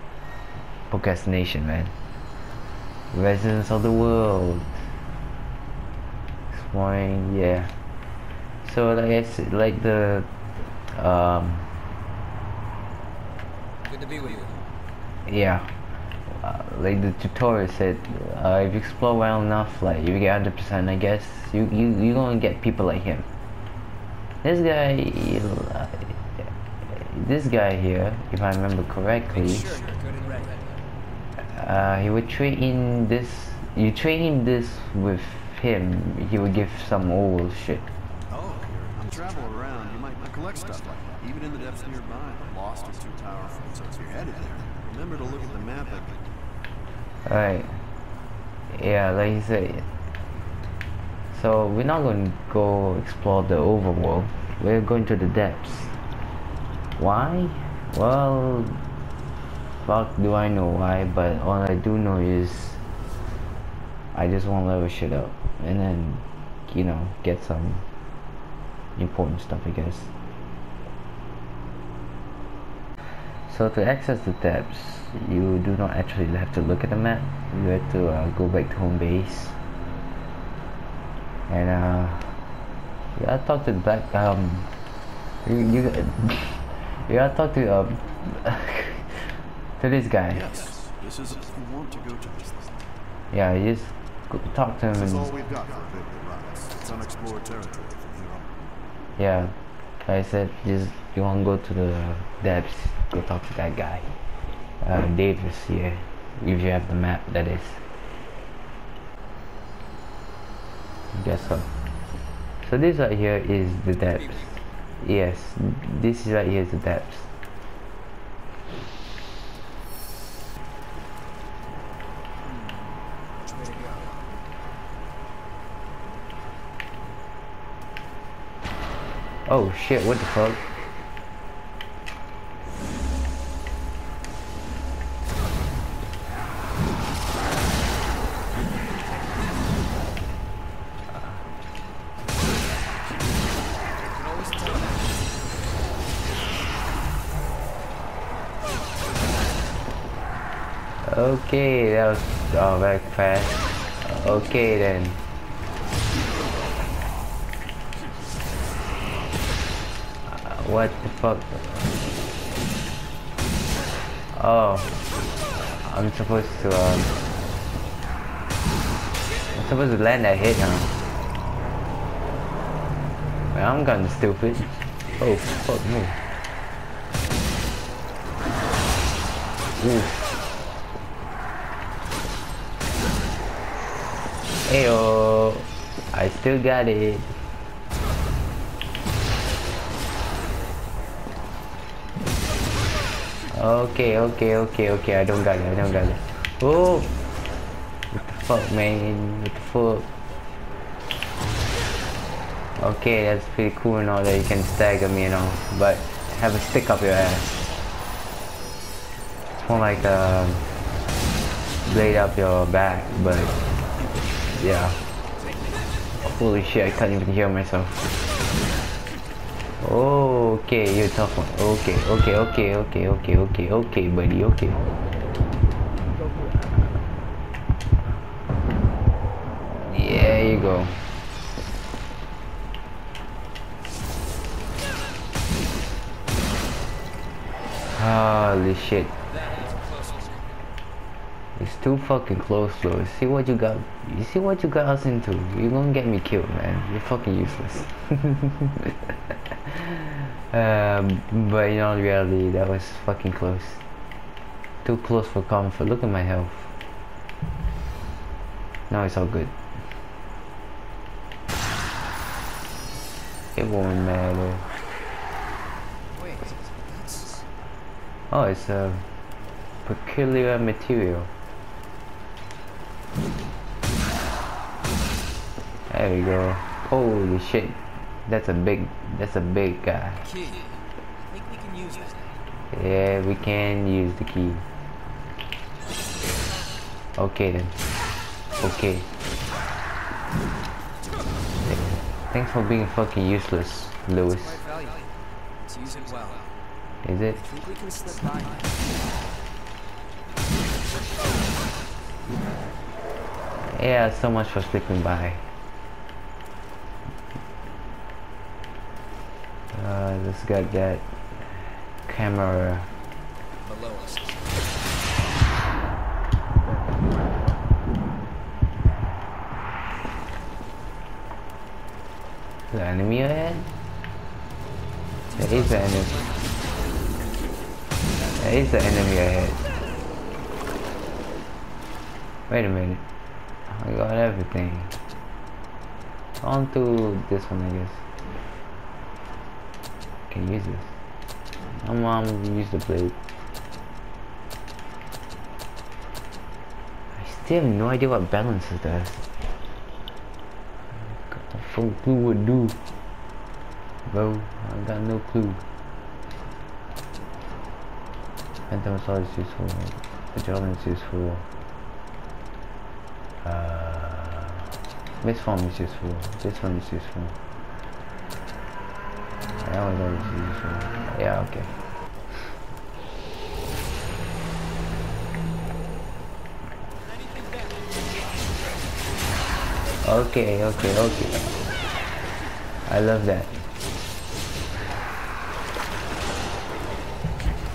procrastination, man. Residents of the world. Exploring, yeah. So like I said, like the um Good to be with you. Yeah uh, like the tutorial said uh, if you explore well enough like if you get 100% I guess you you you gonna get people like him this guy uh, this guy here if I remember correctly you're good and ready. uh, he would trade in this you trade in this with him he would give some old shit Oh, I'm traveling around. You might collect stuff like that, even in the depths nearby. The lost is too powerful, so if you're headed there, remember to look at the map. Alright. Yeah, like you said. So we're not going to go explore the overworld. We're going to the depths. Why? Well, fuck do I know why, but all I do know is I just want to level shit up and then, you know, get some important stuff, I guess. So to access the depths, you do not actually have to look at the map. You have to uh, go back to home base. And uh, you gotta talk to the black, um, you, you, you gotta talk to, um, to this guy. yes, this is if you want to go to this. Yeah, you just go talk to him This is all we've got for a bit. It's unexplored territory from here on. yeah, like I said, just, you wanna go to the depths, go talk to that guy. Uh, Davis, yeah, if you have the map, that is. guess so. So this right here is the depths. Yes, this is right here is the depths. Oh shit, what the fuck? Oh very fast. Okay then. Uh, what the fuck? Oh, I'm supposed to um, I'm supposed to land that hit, huh? Man, I'm gonna stupid. Oh fuck me. Ooh. Ayo, I still got it. Okay, okay, okay, okay. I don't got it. I don't got it. Oh, what the fuck, man? What the fuck? Okay, that's pretty cool and all that you can stagger me and all, but have a stick up your ass. It's more like a blade up your back, but yeah. Holy shit, I can't even hear myself. Okay, you're tough one. Okay, okay, okay, okay, okay, okay, okay, buddy, okay. Yeah, you go. Holy shit. It's too fucking close though. See what you got you see what you got us into. You're gonna get me killed, man. You're fucking useless. um, but in all reality that was fucking close. Too close for comfort. Look at my health. Now it's all good. It won't matter. Wait. Oh, it's a peculiar material. There we go. Holy shit. That's a big, that's a big guy. Key. I think we can use that. Yeah, we can use the key. Okay then. Okay. Thanks for being fucking useless, Lewis. Quite valuable. Let's use it well. Is it? Yeah, so much for slipping by. Uh, let's get that camera. Below us. The enemy ahead? There is an enemy. There is an enemy ahead. Wait a minute. I got everything. On to this one, I guess. Can use this. I'm, I'm gonna use the blade. I still have no idea what balances does. Got no full clue what do. Bro, I got no clue. Phantom Assault is useful. Adrenaline is useful. Uh, this form is useful. This one is useful. That one is useful. Yeah, okay. Okay, okay, okay. I love that.